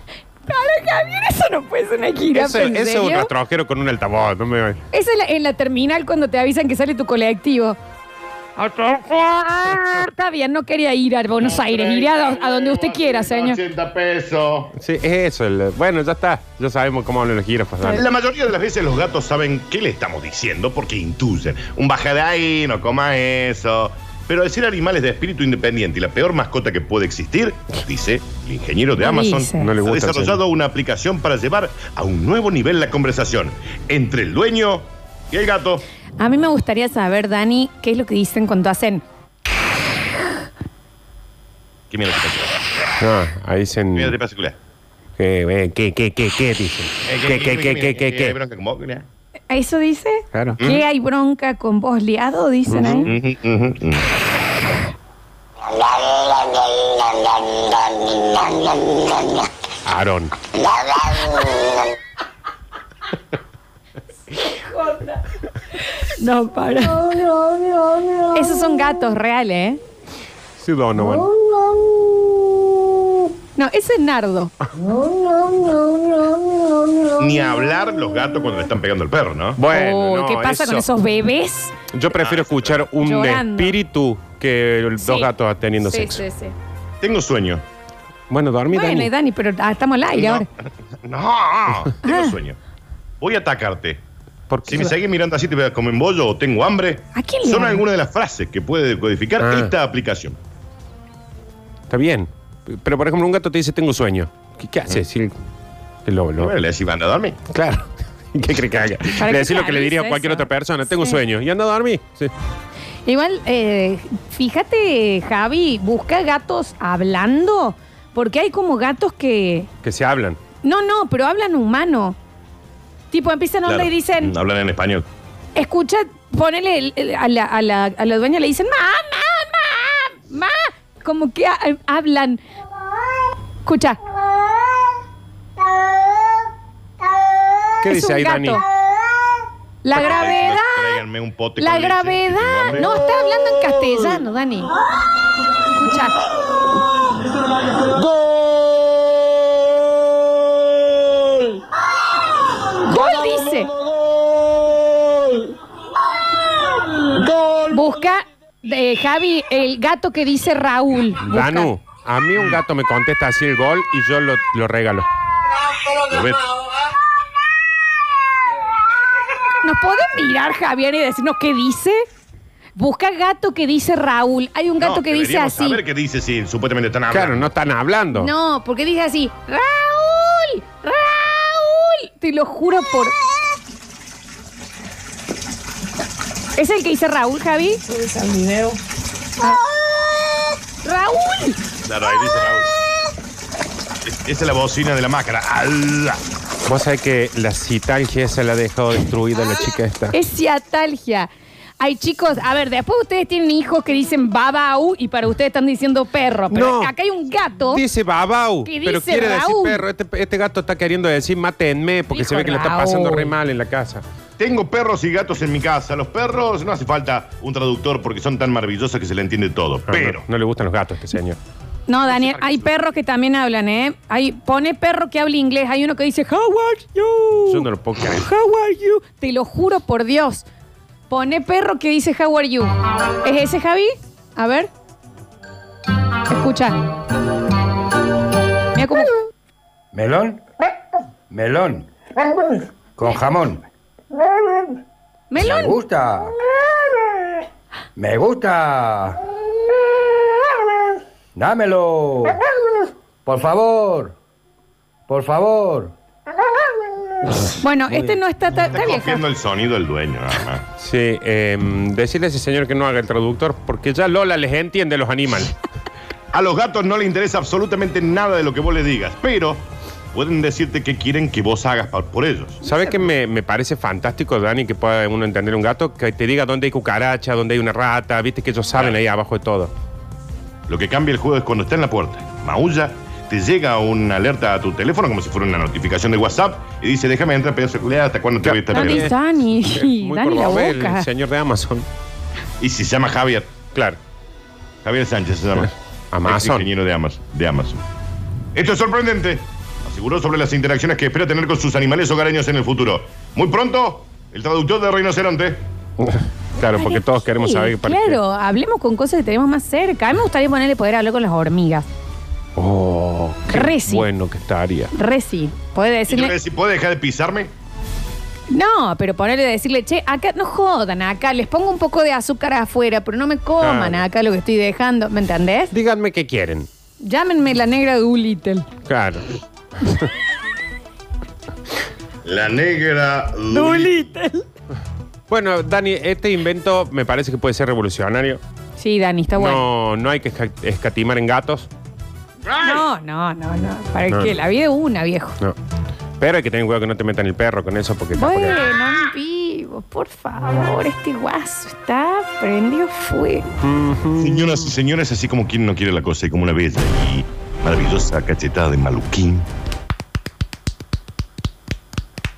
Claro, Javier, eso no puede ser una jirafa. Eso, ¿en eso es un serio? rastrojero con un altavoz. No me... Esa es la- en la terminal cuando te avisan que sale tu colectivo. Está bien, no quería ir a Buenos Aires, iré a, do- a donde usted quiera, señor. 80 pesos. Sí, es eso. el- bueno, ya está. Ya sabemos cómo hablan los jirafas. Dani. La mayoría de las veces los gatos saben qué le estamos diciendo porque intuyen. Un baja de ahí, no coma eso. Pero al ser animales de espíritu independiente y la peor mascota que puede existir, dice el ingeniero de No Amazon, dice. No le ha gusta, desarrollado una aplicación para llevar a un nuevo nivel la conversación entre el dueño y el gato. A mí me gustaría saber, Dani, qué es lo que dicen cuando hacen. ¿Qué mierda te pasa? No, ahí ¿Qué dicen. mierda te pasa, culé? ¿Qué, eh, qué, qué, qué, qué, dicen? Eh, ¿Qué, qué, qué, qué, qué, hay qué? bronca con vos, culé? ¿A ¿Eso dice? Claro. ¿Qué hay bronca con vos liado? Dicen ¿eh? ahí. Ujú, ujú, ujú. Aarón. No, para. Esos son gatos reales, ¿eh? Sí, Donovan. Oh, No, ese es Nardo. Ni hablar los gatos cuando le están pegando al perro, ¿no? Bueno, Uy, no, Oh, ¿Qué pasa con eso- esos bebés? Yo prefiero escuchar un Llorando. espíritu que el- dos Sí. gatos teniendo sí, sexo. Sí, sí, Tengo sueño. Bueno, dormí, Bueno, Dani. y Dani, pero ah, estamos al aire ahora. Ah. No, tengo sueño. Voy a atacarte. ¿Por qué? Si me seguís mirando así, te voy a comer un bollo o tengo hambre. ¿A quién le Son hablas? algunas de las frases que puede decodificar Ah. esta aplicación. Está bien. Pero, por ejemplo, un gato te dice, tengo sueño. ¿Qué, qué haces? Si el- el lobo, lo- Bueno, le decís, van a dormir. Claro. ¿Qué crees que haga? ¿Para Le qué decís lo que le realiza diría a cualquier eso? otra persona. Tengo Sí. sueño. ¿Y anda a dormir? Sí. Igual, eh, fíjate, Javi, busca gatos hablando, porque hay como gatos que... Que se hablan. No, no, pero hablan humano. Tipo, empiezan a hablar Claro. y dicen, Mm, Hablan en español. escucha, ponele el- el- a, la, a, la, a la dueña, le dicen, mamá, mamá, ma", como que ha- hablan. Escucha, ¿Qué Es dice un ahí, Dani? gato. la gravedad, Tráiganme un pote la con leche, gravedad. que tengo hambre. No, está hablando en castellano, Dani. Escucha. ¡Gol! Gol dice. Ah. ¡Gol! ¡Gol! Busca, eh, Javi, el gato que dice Raúl. Busca. Danu, a mí un gato me contesta así el gol y yo lo, lo regalo. Lo ves. ¿Nos pueden mirar, Javier, y decirnos qué dice? Busca gato que dice Raúl. Hay un gato No, que dice deberíamos así. saber qué dice si supuestamente están hablando. Claro, no están hablando. No, porque dice así. Raúl, Raúl. Te lo juro por... ¿Es el que dice Raúl, Javi? Ah. Raúl. Claro, ahí dice Raúl. Es- Esa es la bocina de la máscara. ¡Ala! Vos sabés que la citalgia se la ha dejado destruida Ah. la chica esta. Es ciatalgia. Ay, chicos, a ver, después ustedes tienen hijos que dicen babau y para ustedes están diciendo perro. Pero No. acá hay un gato. Dice babau, ¿Qué pero dice quiere decir Raúl? perro. Este, este gato está queriendo decir mátenme porque se Dijo ve que la está pasando Raúl. re mal en la casa. Tengo perros y gatos en mi casa. Los perros no hace falta un traductor porque son tan maravillosos que se le entiende todo. Ah, Pero No, no le gustan los gatos a este señor. No, Daniel, hay perros que también hablan, ¿eh? Hay, pone perro que habla inglés. Hay uno que dice, How are you? Yo no lo puedo creer. How are you? Te lo juro por Dios. Pone perro que dice, How are you? ¿Es ese, Javi? A ver. Escucha. Mira cómo. Melón. Melón. Con jamón. Me Melón. gusta. Me gusta. Dámelo. Por favor. Por favor. Bueno, este no está tan. Está está bien, copiando Javi. el sonido del dueño. nada más. Sí, eh, decirle a ese señor que no haga el traductor porque ya Lola les entiende los animales. A los gatos no les interesa absolutamente nada de lo que vos les digas, pero pueden decirte qué quieren que vos hagas pa- por ellos. ¿Sabes qué me, me parece fantástico, Dani, que pueda uno entender un gato? Que te diga dónde hay cucaracha, dónde hay una rata, viste que ellos saben ahí abajo de todo. Lo que cambia el juego es cuando está en la puerta, maulla, te llega una alerta a tu teléfono como si fuera una notificación de WhatsApp y dice, déjame entrar, pedazo de culé, ¿hasta cuándo te voy a estar Dani, esperando? También. Dani, Muy Dani la cordobés, boca. el señor de Amazon. Y si se llama Javier, Claro. Javier Sánchez se llama. Amazon. Ingeniero de Amazon, de Amazon. Esto es sorprendente. Aseguró sobre las interacciones que espera tener con sus animales hogareños en el futuro. Muy pronto, el traductor de rinoceronte. Claro, porque todos queremos Sí, saber. para qué. Claro, hablemos con cosas que tenemos más cerca. A mí me gustaría ponerle poder hablar con las hormigas. Oh, qué Reci. bueno que estaría. Reci, puede Y yo le decirle. decía, ¿puede dejar de pisarme? No, pero ponerle decirle, che, acá no jodan, acá les pongo un poco de azúcar afuera, pero no me coman Claro. acá lo que estoy dejando. ¿Me entendés? Díganme qué quieren. Llámenme la negra de Doolittle. Claro. La negra... Doolittle. Bueno, Dani, este invento me parece que puede ser revolucionario. Sí, Dani, está Ah, bueno. No, no hay que esca- escatimar en gatos. No, no, no, no. ¿Para No, qué? no. La vida es una, viejo. No. Pero hay que tener cuidado que no te metan el perro con eso porque capaz Bueno, que- en vivo, por favor, este guaso está prendido fuego. Señoras y señores, así como quien no quiere la cosa y como una bella y maravillosa cachetada de maluquín.